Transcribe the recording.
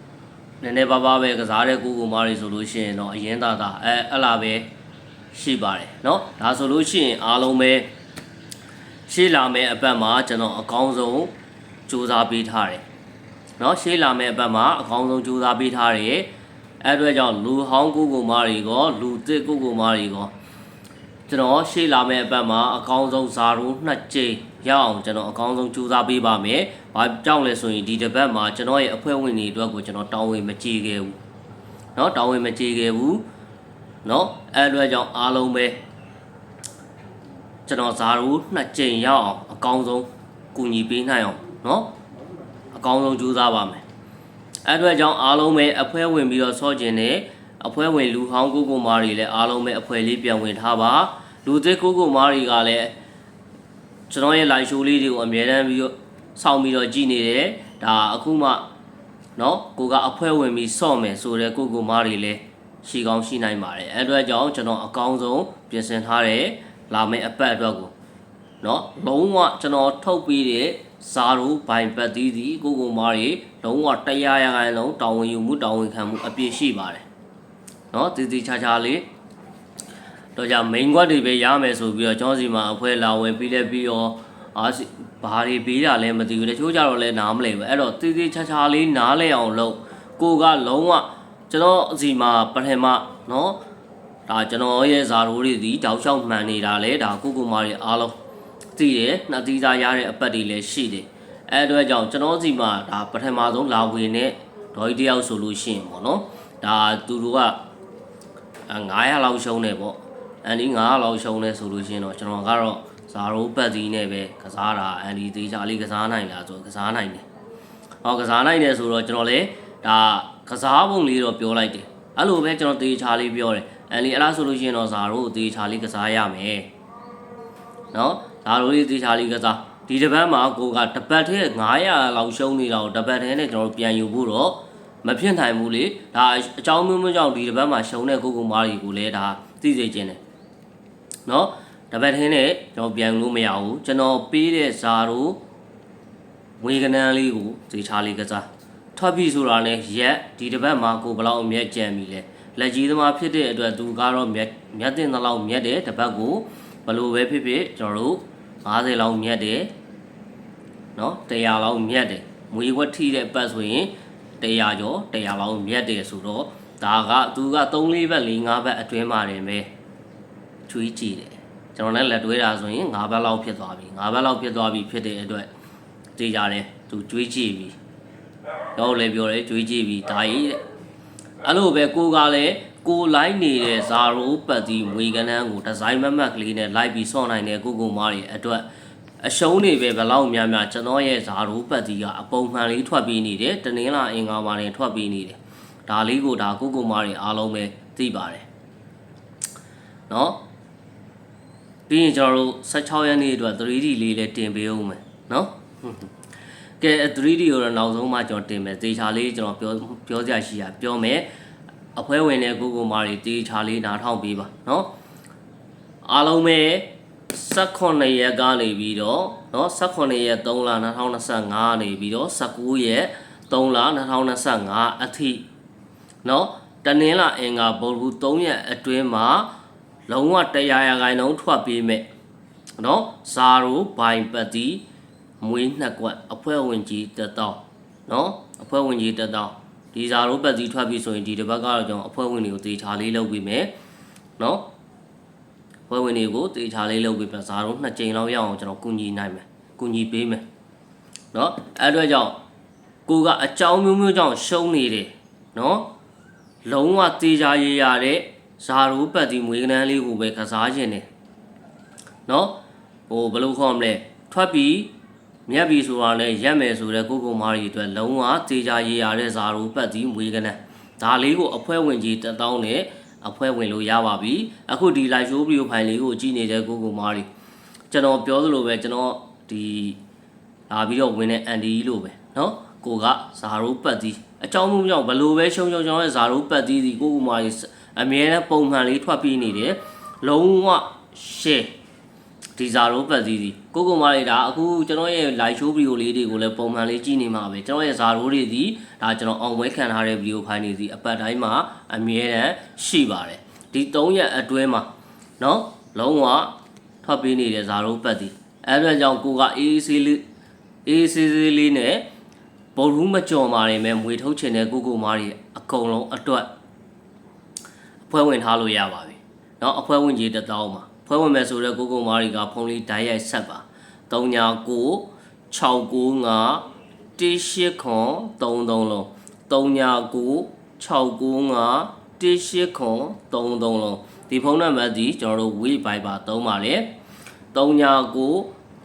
နည်းနည်းပါးပါးပဲကစားတဲ့ကိုကိုမားတွေဆိုလို့ရှိရင်တော့အရင်သာသာအဲအဲ့လားပဲရှိပါတယ်เนาะဒါဆိုလို့ရှိရင်အားလုံးပဲရှိလာမယ့်အပတ်မှာကျွန်တော်အကောင်းဆုံးစူးစမ်းပေးထားတယ် เนาะရှေးလာမယ့်အပတ်မှာအကောင်းဆုံးကြိုးစားပေးထားတယ်အဲ့အတွက်ကြောင့်လူဟောင်းကိုကိုမားတွေကလူသစ်ကိုကိုမားတွေကကျွန်တော်ရှေ့လာမယ့်အပတ်မှာအကောင်းဆုံးဇာရိုးနှစ်ကြိမ်ရအောင်ကျွန်တော်အကောင်းဆုံးကြိုးစားပေးပါမယ်။ဘာကြောင့်လဲဆိုရင်ဒီတစ်ပတ်မှာကျွန်တော်ရဲ့အဖွဲ့ဝင်တွေအတွက်ကိုကျွန်တော်တောင်းဝင်မကြေခဲ့ဘူး။เนาะတောင်းဝင်မကြေခဲ့ဘူး။เนาะအဲ့အတွက်ကြောင့်အားလုံးပဲကျွန်တော်ဇာရိုးနှစ်ကြိမ်ရအောင်အကောင်းဆုံးကူညီပေးနိုင်အောင်เนาะ အကောင်းဆုံးကြိုးစားပါမယ်အဲ့အတွက်ကြောင့်အားလုံးပဲအဖွဲဝင်ပြီးတော့ဆော့ကျင်တယ်အဖွဲဝင်လူဟောင်းကိုကိုမာတွေလည်းအားလုံးပဲအဖွဲလေးပြန်ဝင်ထားပါလူသစ်ကိုကိုမာတွေကလည်းကျွန်တော်ရဲ့ live show လေးတွေကိုအမြဲတမ်းပြီးတော့စောင့်ပြီးတော့ကြည်နေတယ်ဒါအခုမှเนาะကိုကအဖွဲဝင်ပြီးဆော့မယ်ဆိုတဲ့ကိုကိုမာတွေလည်းရှိကောင်းရှိနိုင်ပါတယ်အဲ့အတွက်ကြောင့်ကျွန်တော်အကောင်းဆုံးပြင်ဆင်ထားတဲ့လာမယ့်အပတ်အတွက်ကိုเนาะလုံးဝကျွန်တော်ထုတ်ပြီးတဲ့ ဇာတို့ဘိုင်ပတ်သီးစီကိုကိုမားတွေလုံးဝတရားရခိုင်လုံးတာဝန်ယူမှုတာဝန်ခံမှုအပြည့်ရှိပါတယ်เนาะတည်တည်ချာချာလေးတော့じゃ main ကွက်တွေပဲရမယ်ဆိုပြီးတော့ကျောင်းစီမှာအဖွဲလာဝင်ပြီးလက်ပြီးရောအာဘာတွေပေးတာလဲမသိဘူးတချို့ကြတော့လဲနားမလဲပဲအဲ့တော့တည်တည်ချာချာလေးနားလဲအောင်လုပ်ကိုကလုံးဝကျွန်တော်အစီမှာပထမเนาะဒါကျွန်တော်ရဲ့ဇာရိုးတွေဒီတောက်လျှောက်မှန်နေတာလဲဒါကိုကိုမားတွေအားလုံး သိတယ်နှစ်သီးသားရတဲ့အပတ်တွေလည်းရှိတယ်အဲအတွက်ကြောင့်ကျွန်တော်စီမှာဒါပထမဆုံးလာဝင်တဲ့ဒေါ်ကြီးတယောက်ဆိုလို့ရှိရင်ပေါ့နော်ဒါသူတို့က900လောက်ရှုံးတယ်ပေါ့အန်ဒီ900လောက်ရှုံးတယ်ဆိုလို့ရှိရင်တော့ကျွန်တော်ကတော့ဇာရိုးပတ်သီးနဲ့ပဲကစားတာအန်ဒီသေးချာလေးကစားနိုင်လားဆိုကစားနိုင်တယ်ဟောကစားနိုင်တယ်ဆိုတော့ကျွန်တော်လည်းဒါကစားပုံလေးတော့ပြောလိုက်တယ်အဲ့လိုပဲကျွန်တော်သေချာလေးပြောတယ်အန်ဒီအဲ့လားဆိုလို့ရှိရင်တော့ဇာရိုးသေချာလေးကစားရမယ်နော် ဒါတို့လေးတေချာလေးကစားဒီတပတ်မှာကိုကတပတ်ထဲ900လောက်ရှုံးနေတာကိုတပတ်ထဲနဲ့ကျွန်တော်ပြန်ယူဖို့တော့မဖြစ်နိုင်ဘူးလေဒါအကြောင်းမျိုးမျိုးကြောင့်ဒီတပတ်မှာရှုံးတဲ့ကိုကူမားတွေကိုလည်းဒါသိစေခြင်းတယ်နော်တပတ်ထဲနဲ့ကျွန်တော်ပြန်လို့မရဘူးကျွန်တော်ပေးတဲ့ဇာတို့ဝေကနန်းလေးကိုသေချာလေးကစားထွက်ပြီဆိုတာနဲ့ရက်ဒီတပတ်မှာကိုဘလောက်အမျက်ကြံပြီလဲလက်ကြီးသမားဖြစ်တဲ့အတွက်သူကတော့မျက်မျက်တင်သလောက်မျက်တယ်တပတ်ကိုဘလို့ပဲဖြစ်ဖြစ်ကျွန်တော်တို့ 50လောက်မြက်တယ်နော်100လောက်မြက်တယ်မွေဝတ်ထိတဲ့ပတ်ဆိုရင်100ကျော်100လောက်မြက်တယ်ဆိုတော့ဒါကသူက3 4ဘက်4 5ဘက်အတွင်းမှာနေပဲချွေးကြည့်တယ်ကျွန်တော်လည်းလက်တွဲတာဆိုရင်5ဘက်လောက်ဖြစ်သွားပြီ5ဘက်လောက်ဖြစ်သွားပြီဖြစ်တဲ့အတွက်သိကြတယ်သူကြွေးကြည့်ပြီတော့လည်းပြောတယ်ကြွေးကြည့်ပြီဒါကြီးတဲ့အဲ့လိုပဲကိုကလည်း ကိုလိုက်နေတဲ့ဇာရိုးပတ်တီမွေကနန်းကိုဒီဇိုင်းမတ်မတ်ကလေးနဲ့လိုက်ပြီးဆော့နိုင်တဲ့ကိုကိုမားတွေအတွက်အရှုံးတွေပဲဘယ်လောက်များများကျွန်တော်ရဲ့ဇာရိုးပတ်တီကအပုံမှန်လေးထွက်ပြီးနေတယ်တနင်္လာအင်္ဂါမှာနေထွက်ပြီးနေတယ်ဒါလေးကိုဒါကိုကိုမားတွေအားလုံးပဲသိပါတယ်နော်ပြီးရင်ကျွန်တော်တို့16ရက်နေ့အတွက် 3D လေးလည်းတင်ပေးအောင်မယ်နော်ကဲ 3D ကိုတော့နောက်ဆုံးမှကျွန်တော်တင်မယ်သေချာလေးကျွန်တော်ပြောပြောစရာရှိတာပြောမယ် အဖွဲဝင်တဲ့ကိုကိုမာတွေတေးချာလေးနားထောင်ပေးပါနော်အားလုံးပဲ18ရက်ကနေပြီးတော့နော်18ရက်3လ2025နေပြီးတော့19ရက်3လ2025အထိနော်တနင်္လာအင်္ဂါဗုဒ္ဓဟူး3ရက်အတွင်းမှာလုံးဝတရားရဂိုင်းလုံးထွက်ပေးမယ်နော်ဇာရိုဘိုင်ပတိမွေးနှစ်ကွက်အဖွဲဝင်ကြီးတသောနော်အဖွဲဝင်ကြီးတသော ဒီဇာရိုးပတ်စည်းထွက်ပြီဆိုရင်ဒီတစ်ပတ်ကတော့ကျွန်တော်အဖွဲ့ဝင်တွေကိုသေချာလေးလုပ်ပြီးမယ်နော်ဖွဲ့ဝင်တွေကိုသေချာလေးလုပ်ပြီးပြန်ဇာရိုးနှစ်ကြိမ်လောက်ရအောင်ကျွန်တော်ကူညီနိုင်မယ်ကူညီပေးမယ်နော်အဲ့အတွက်ကြောင့်ကိုကအကြောင်းမျိုးမျိုးကြောင့်ရှုံးနေတယ်နော်လုံးဝသေချာရရတဲ့ဇာရိုးပတ်စည်းမွေးကနန်းလေးကိုပဲကစားခြင်းတယ်နော်ဟိုဘယ်လိုခေါ်မလဲထွက်ပြီး မြက်ပြီဆိုတာလဲရက်မယ်ဆိုတဲ့ကိုကုံမာရီအတွက်လုံးဝတေချာရေရတဲ့ဇာရိုပတ်ကြီးမွေးကနန်းဒါလေးကိုအဖွဲဝင်ကြီးတထောင်းနဲ့အဖွဲဝင်လို့ရပါပြီအခုဒီ live show video file လေးကိုကြည့်နေတဲ့ကိုကုံမာရီကျွန်တော်ပြောသလိုပဲကျွန်တော်ဒီလာပြီးတော့ဝင်တဲ့ ND လို့ပဲเนาะကိုကဇာရိုပတ်ကြီးအကြောင်းမှုကြောင့်ဘလို့ပဲရှုံရှုံရှုံရဲ့ဇာရိုပတ်ကြီးဒီကိုကုံမာရီအမြဲတမ်းပုံမှန်လေးထွက်ပြေးနေတယ်လုံးဝရှယ် ဒီဇာရောပတ်စည်းစီကိုကိုမလေးဒါအခုကျွန်တော်ရဲ့ live show video လေးတွေကိုလည်းပုံမှန်လေးကြည့်နေမှာပဲကျွန်တော်ရဲ့ဇာရိုးတွေစီဒါကျွန်တော်အောင်ပွဲခံထားတဲ့ video ဖိုင်တွေစီအပတ်တိုင်းမှာအမြဲတမ်းရှိပါတယ်ဒီ၃ရက်အတွင်းမှာเนาะလုံးဝထွက်ပေးနေတဲ့ဇာရိုးပတ်စည်းအဲ့အတွက်ကြောင့်ကိုက AAC လေး AAC လေးနဲ့ဗုဒ္ဓမကြော်မာတွေမဲ့မွေထုတ်ချင်တဲ့ကိုကိုမာတွေအကုန်လုံးအတွက်အဖွဲ့ဝင်ထားလို့ရပါပြီเนาะအဖွဲ့ဝင်ကြီးတစ်တောင်းပါ ဖွဲ့ဝင်မယ်ဆိုတော့ကိုကိုမားတွေကဖုန်းလေးဓာတ်ရိုက်ဆက်ပါ39 695 18ခွန်33လုံး39 695 18ခွန်33လုံးဒီဖုန်းနံပါတ်ဒီကျွန်တော်တို့ web viber သုံးပါလေ39